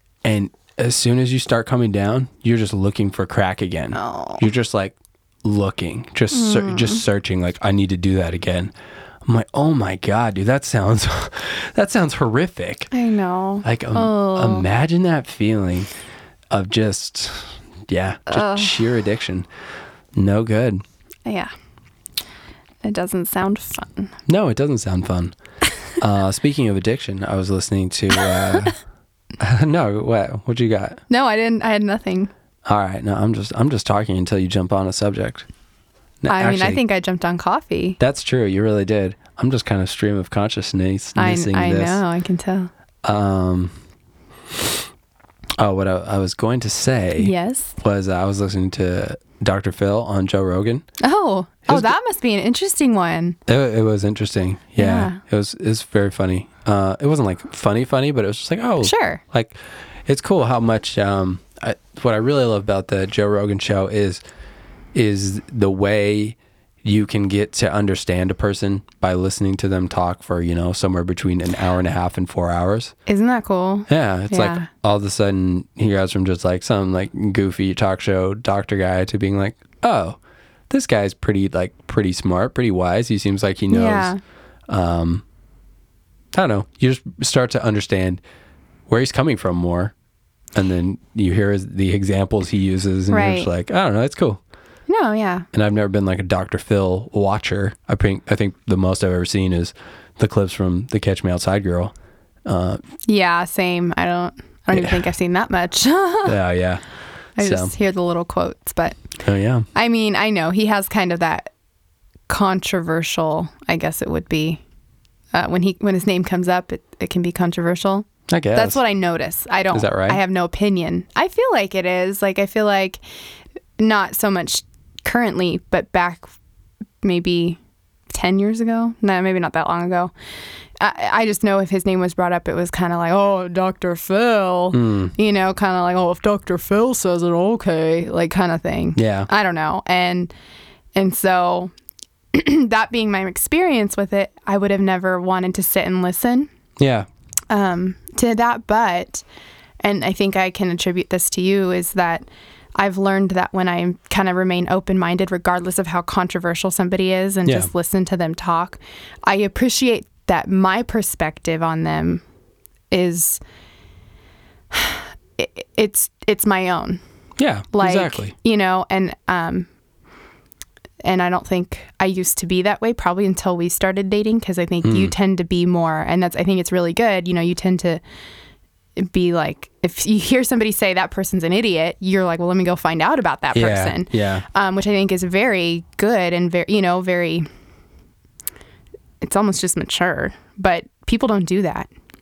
and as soon as you start coming down, you're just looking for crack again. Oh. You're just like looking, just ser- just searching. Like I need to do that again. I'm like, oh my god, dude, that sounds that sounds horrific. I know. Like um, imagine that feeling of just yeah, just sheer addiction. No good. yeah. It doesn't sound fun. No, it doesn't sound fun. uh, speaking of addiction, I was listening to. Uh, no, what? What you got? No, I didn't. I had nothing. All right, no, I'm just I'm just talking until you jump on a subject. No, I mean, I actually, think I jumped on coffee. that's true. You really did. I'm just kind of stream of consciousness. I, this. I know. I can tell. Um. Oh, what I, I was going to say Yes. was uh, I was listening to Dr. Phil on Joe Rogan. Oh. His- Oh, that must be an interesting one. It, it was interesting. Yeah, Yeah. it was. It's very funny. Uh, it wasn't like funny, funny, but it was just like, oh, Sure. Like, it's cool how much. Um, I, what I really love about the Joe Rogan show is, is the way you can get to understand a person by listening to them talk for you know somewhere between an hour and a half and four hours. Isn't that cool? Yeah, it's Yeah. like all of a sudden he goes from just like some like goofy talk show doctor guy to being like, oh, this guy's pretty like pretty smart, pretty wise. He seems like he knows. Yeah. I don't know. You just start to understand where he's coming from more, and then you hear his, the examples he uses, and you're just Right. like, I don't know, it's cool. No. Yeah. And I've never been like a Dr. Phil watcher. I think I think the most I've ever seen is the clips from the Catch Me Outside girl. Yeah. Same. I don't. I don't even think I've seen that much. I Oh yeah, So- just hear the little quotes, but oh yeah. I mean, I know he has kind of that controversial. I guess it would be uh, when he when his name comes up, it, it can be controversial. I guess That's what I notice. I don't. Is that right? I have no opinion. I feel like it is. Like I feel like not so much currently, but back maybe ten years ago. No, maybe not that long ago. I, I just know if his name was brought up, it was kind of like, oh, Dr. Phil. Hmm. You know, kind of like, oh, if Dr. Phil says it, okay, like kind of thing. Yeah. I don't know. And and so that being my experience with it, I would have never wanted to sit and listen yeah. um, to that. But, and I think I can attribute this to you, is that I've learned that when I kind of remain open minded, regardless of how controversial somebody is, and Yeah. just listen to them talk, I appreciate that my perspective on them is. it- It's it's my own Yeah. like exactly. you know and um and i don't think i used to be that way probably until we started dating because i think Hmm. you tend to be more and that's i think it's really good you know you tend to be like if you hear somebody say that person's an idiot you're like well let me go find out about that Yeah, person yeah. um, which i think is very good and very you know very it's almost just mature but people don't do that